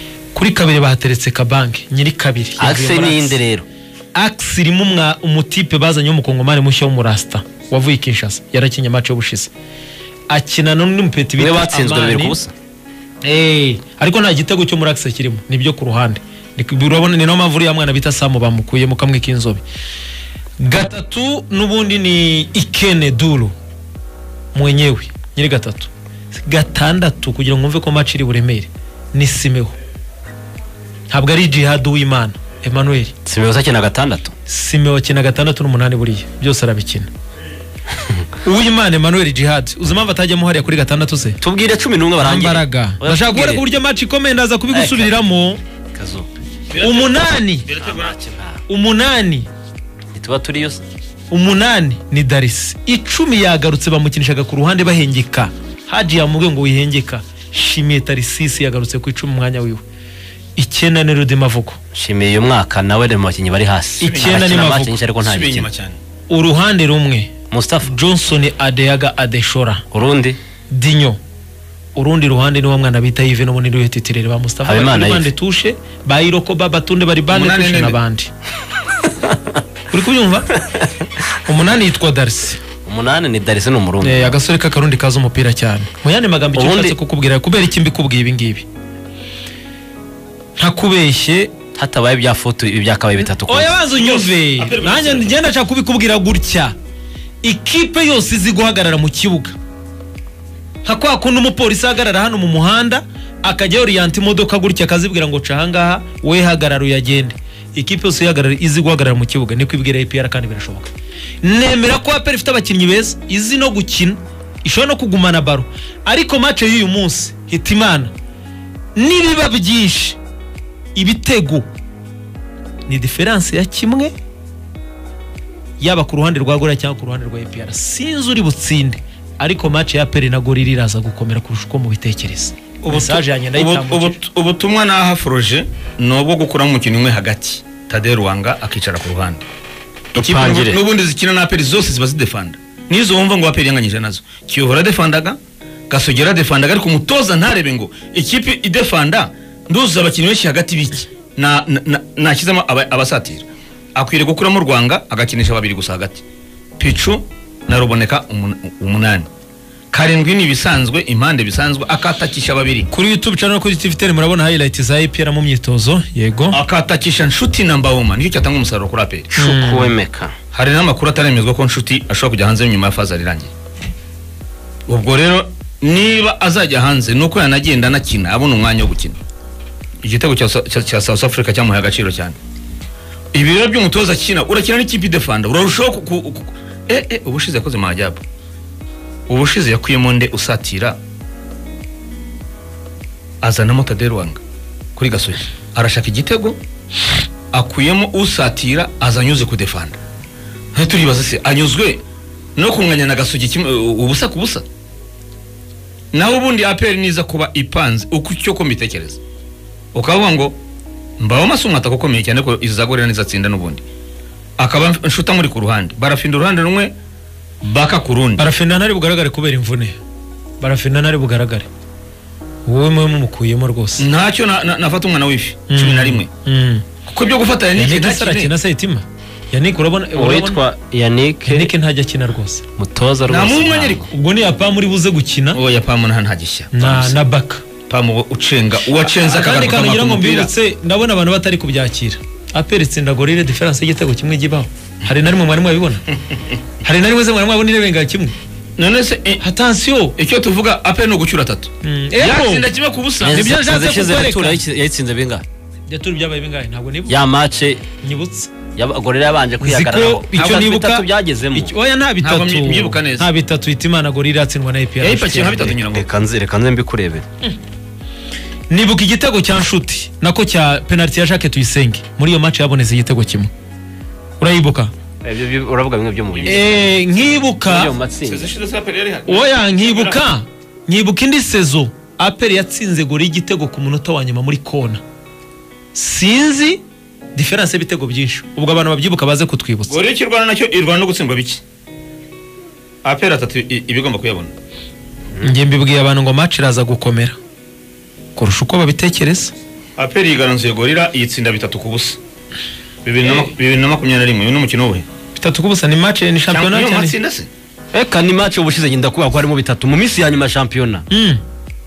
kuri kabiri bahateretse kabange nyiri kabiri. Ninde Axe. rero. Axe irimo umutipe bazanye w'umukongomani mushya w'umurasta wavuye kinshasa. Yarakinye match y'ubushize akina n'undi mupeti ni we bita batsinzwe bibiri ku busa? Eh, ariko nta gitego cyo muri Axe kirimo. Nibyo ku ruhande. Urabona ni na yo mpamvu uriya mwana bita samu bamukuyemo kamwe k'inzobe. Gatatu n'ubundi ni ikene duru. Mwenyewe nyiri gatatu. Gatandatu kugira ngo mve ko match iri buremere ni simeho ntabwo ari jihad w'imana emmanuel. Simeoza akina gatandatu? Simeho akina gatandatu n'umunani buriya. Byose arabikina. Uwimana emmanuel jihad. Uzi impamvu atajyamo hariya kuri gatandatu se? Tubwire cumi n'umwe barangire. Mbaraga. Oya, ndashaka tubwire. kubona uburyo match ikomeye ndaza kubigusubiriramo? Umunani. Umunani. Ntituba turiyo umunani ni darisi icumi yagarutse bamukinishaga ku ruhande bahengeka haji yamubwiye ngo wihengeka. Shimiye tarisisi yagarutse ku icumi umwanya wiwe. Icyenda ni rudi mavugo nshimiye uyu mwaka nawe ari mu bakinnyi bari hasi. Icyenda ni Mavugo. uruhande rumwe mustafa. Johnson adeyaga adeshora. Urundi. Dinyo. Urundi ruhande ni wa mwana bita yive n'ubundi ni we titirere ba mustafa. Bari Habimana kuri bande Yves. tushe ba iroko ba batunde bari bande tushe n'abandi uri kubyumva? Umunani yitwa darisi umunani ni darise ni umurundi Eh, agasore k'akarundi kazi umupira cyane. Mu yandi magambo icyo nshatse kukubwira kubera iki mbikubwiye ibi ngibi? Ntakubeshye. Hatabaye ibya foto ibi byakabaye bitatu oya banza unyumve. Aperi nanjye ngenda nshaka kubikubwira gutya. Ikipe yose izi guhagarara mu kibuga. Nka kwa kundi umupolisi ahagarara hano mu muhanda akajya yoriyanta imodoka gutya akazibwira ngo ca ahangaha we hagarara uyagende. Ikipe yose izi guhagarara mu kibuga. Niko ibwira APR kandi birashoboka. Nemera ko APR ifite abakinnyi beza. Izi no gukina ishobora no kugumana baro ariko match y'uyu munsi hitimana nibiba byinshi. Ibitego ni diferanse ya kimwe yaba ku ruhande rwa gorira cyangwa ku ruhande rwa APR sinzi uri butsinde. Ariko match ya APR na gorira iraza gukomera kurusha uko mubitekereza. Message yanjye ndayitambukije ubutumwa naha foroje ni ubwo gukuramo umukinnyi umwe hagati. Tade ruwanga akicara ku ruhande. N'ubundi zikina na aperi zose ziba zidefanda. Nizo wumva ngo aperi yanganyije na zo. Kiyovu aradefandaga gasogera aradefandaga ariko umutoza ntarebe ngo ikipe idefanda nduzuza abakinnyi benshi hagati biki? Na- na- na- nashyizemo aba- abasatira. Akwiriye gukuramo rwanga agakinisha babiri gusa hagati. Picu na ruboneka umun- umunani. Karindwi ni ibisanzwe impande bisanzwe akatakisha babiri kuri youtube channel kuri tvtr murabona highlight za APR mu myitozo yego akatakisha nshuti na mbawoma ni cyo cyatanga umusaruro kuri aperi Chukwuemeka hari n'amakuru ataremezwa ko nshuti ashobora kujya hanze nyuma ya faza irangiye ubwo rero niba azajya hanze ni uko yanagenda anakina abona umwanya wo gukina igitego cya south africa cyamuhaye agaciro cyane ibi rero by'umutoza akina urakina n'ikipe idefanda urarushaho ku- ku- ku- eh eh ubushize yakoze mahajyabu ubushize yakuyemo nde usatira? Azanamo taderuwanga kuri gasogi arashaka igitego akuyemo usatira aza anyuze kudefanda. None turibaza se anyuzwe? No kunganya na gasogi ubusa ku busa. Naho ubundi aperi niza kuba ipanze uko icyo ko mbitekereza. Ukavuga ngo mbaho maso umwataka ukomeye cyane ko izagorera neza atsinda n'ubundi. Akaba nshuta muri ku ruhande. Barafinda uruhande rumwe baka ku rundi barafina ntari bugaragare kubera imvune. Barafina ntari bugaragare. Wowe mwe mumukuyemo rwose. Ntacyo na- na- nafata umwana w'ifi cumi na rimwe. Mm. kuko ibyo gufatanya n'iki yannick se arakina se hitima yannick urabona urabona uwitwa yannick. Yannick ntajya akina rwose. Mutoza rwose. mwanya ariko ubwo ni yapamu uri buze gukina? Uwo ya pamu nta ntagishya. Na na baka. Pamu ucenga uwacenza akagaruka mbibutse ndabona abantu batari kubyakira. Aperi itsinda gorire diferanse y'igitego kimwe gibaho. Hari na rimwe mwari mwabibona hari na rimwe mwari mwabona irenga kimwe. None se eh, atansiyo icyo tuvuga aperi ni ugucyura atatu. Mm, yatsinda kimwe ku busa. Nibyo yashize kukwereka. yayitsinze bingahe? Yaturi byabaye bingahe? Ntabwo nibuka. Ya mace. Nyibutse yagorera yabanje kwihagararaho icyo nibuka bitatu byagezemo. Oya nta bitatu. Nta bitatu itimana gorira atsinwa yatsindwa na APR yayipakiye nka bitatu nyirango reka nze reka nze mbikurebere nibuka igitego cya nshuti. Nako cya penaliti ya Jacques Tuyisenge. Muri iyo match yabonetse igitego kimwe. Urayibuka? Uravuga bimwe byo mu bihe eh nkibuka. Oya nkibuka. Nkibuka indi sezo. Aperi yatsinze gori y'igitego ku munota wa nyuma muri kona sinzi diferanse y'ibitego byinshi. Ubwo abantu babyibuka baze kutwibutsa. Gorira icyo irwana na cyo irwana no gutsindwa bike? Aperi atatu iba igomba kuyabona. Mbibwiye abantu ngo match iraza gukomera. Kurusha uko babitekereza. Aperi yigaranzuye gorira yitsinda bitatu ku busa. Bibiri na makumyabiri na rimwe uyu ni umukino we. Bitatu ku busa ni match ni shampiyona cyane? matsinda se? Reka ni match ubushize ngenda kuvuga ko harimo bitatu. Mu minsi ya nyuma ya shampiyona. Mm.